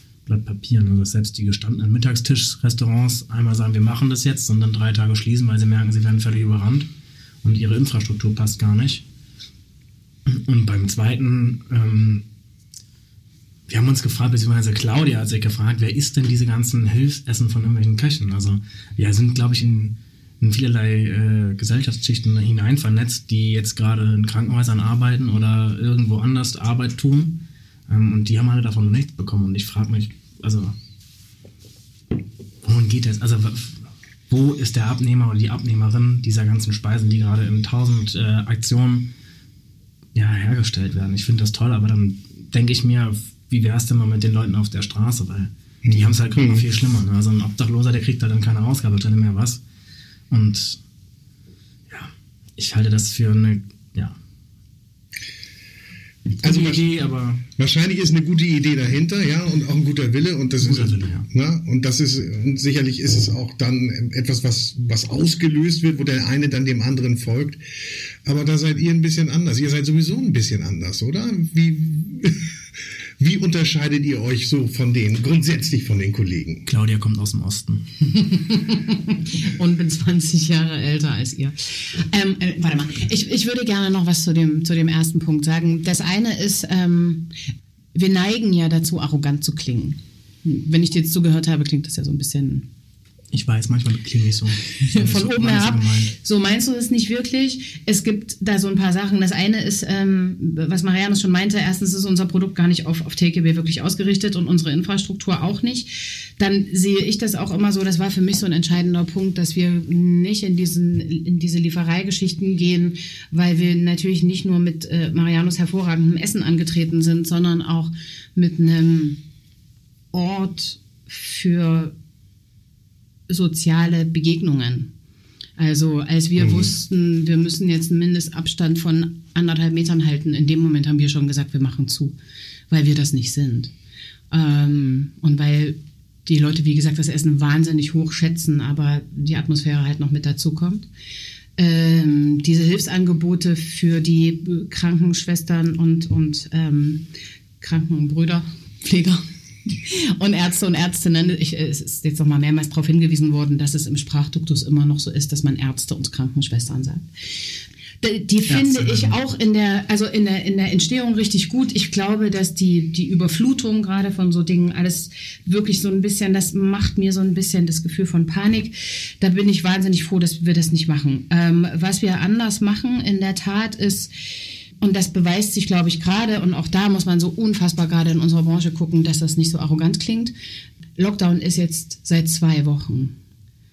Blatt Papier. Also dass selbst die gestandenen Mittagstisch-Restaurants einmal sagen, wir machen das jetzt und dann drei Tage schließen, weil sie merken, sie werden völlig überrannt und ihre Infrastruktur passt gar nicht. Und beim zweiten, ähm, wir haben uns gefragt, beziehungsweise Claudia hat sich gefragt, wer ist denn diese ganzen Hilfsessen von irgendwelchen Köchen? Also wir sind, glaube ich, in, in vielerlei äh, Gesellschaftsschichten hinein vernetzt, die jetzt gerade in Krankenhäusern arbeiten oder irgendwo anders Arbeit tun und die haben alle davon nichts bekommen. Und ich frage mich, also, wohin geht das? Also, wo ist der Abnehmer oder die Abnehmerin dieser ganzen Speisen, die gerade in tausend äh, Aktionen ja, hergestellt werden? Ich finde das toll, aber dann denke ich mir, wie wäre es denn mal mit den Leuten auf der Straße? Weil die mhm. haben es halt gerade noch viel schlimmer. Ne? Also ein Obdachloser, der kriegt da dann keine Ausgabestelle mehr was. Und ja, ich halte das für eine also Idee, aber wahrscheinlich ist eine gute Idee dahinter, ja, und auch ein guter Wille und das ist Wille, ja. ne, und das ist und sicherlich ist es auch dann etwas, was was ausgelöst wird, wo der eine dann dem anderen folgt. Aber da seid ihr ein bisschen anders. Ihr seid sowieso ein bisschen anders, oder? Wie wie unterscheidet ihr euch so von den, grundsätzlich von den Kollegen? Claudia kommt aus dem Osten. Und bin 20 Jahre älter als ihr. Ähm, äh, warte mal, ich, ich würde gerne noch was zu dem, zu dem ersten Punkt sagen. Das eine ist, ähm, wir neigen ja dazu, arrogant zu klingen. Wenn ich dir jetzt zugehört habe, klingt das ja so ein bisschen ich weiß, manchmal klinge ich so. Von oben herab. So, meinst du es nicht wirklich? Es gibt da so ein paar Sachen. Das eine ist, ähm, was Marianne schon meinte, erstens ist unser Produkt gar nicht auf, auf Takeaway wirklich ausgerichtet und unsere Infrastruktur auch nicht. Dann sehe ich das auch immer so, das war für mich so ein entscheidender Punkt, dass wir nicht in, diesen, in diese Liefereigeschichten gehen, weil wir natürlich nicht nur mit äh, Marianus hervorragendem Essen angetreten sind, sondern auch mit einem Ort für soziale Begegnungen. Also als wir mhm. wussten, wir müssen jetzt einen Mindestabstand von anderthalb Metern halten, in dem Moment haben wir schon gesagt, wir machen zu, weil wir das nicht sind. Ähm, und weil die Leute, wie gesagt, das Essen wahnsinnig hoch schätzen, aber die Atmosphäre halt noch mit dazu kommt. Ähm, diese Hilfsangebote für die Krankenschwestern und, und ähm, Krankenbrüder, Pfleger, und Ärzte und Ärztinnen, ich, es ist jetzt noch mal mehrmals darauf hingewiesen worden, dass es im Sprachduktus immer noch so ist, dass man Ärzte und Krankenschwestern sagt. Die, die finde ich auch in der, also in der, in der Entstehung richtig gut. Ich glaube, dass die, die Überflutung gerade von so Dingen alles wirklich so ein bisschen, das macht mir so ein bisschen das Gefühl von Panik. Da bin ich wahnsinnig froh, dass wir das nicht machen. Ähm, was wir anders machen, in der Tat, ist, und das beweist sich, glaube ich, gerade, und auch da muss man so unfassbar gerade in unserer Branche gucken, dass das nicht so arrogant klingt. Lockdown ist jetzt seit zwei Wochen.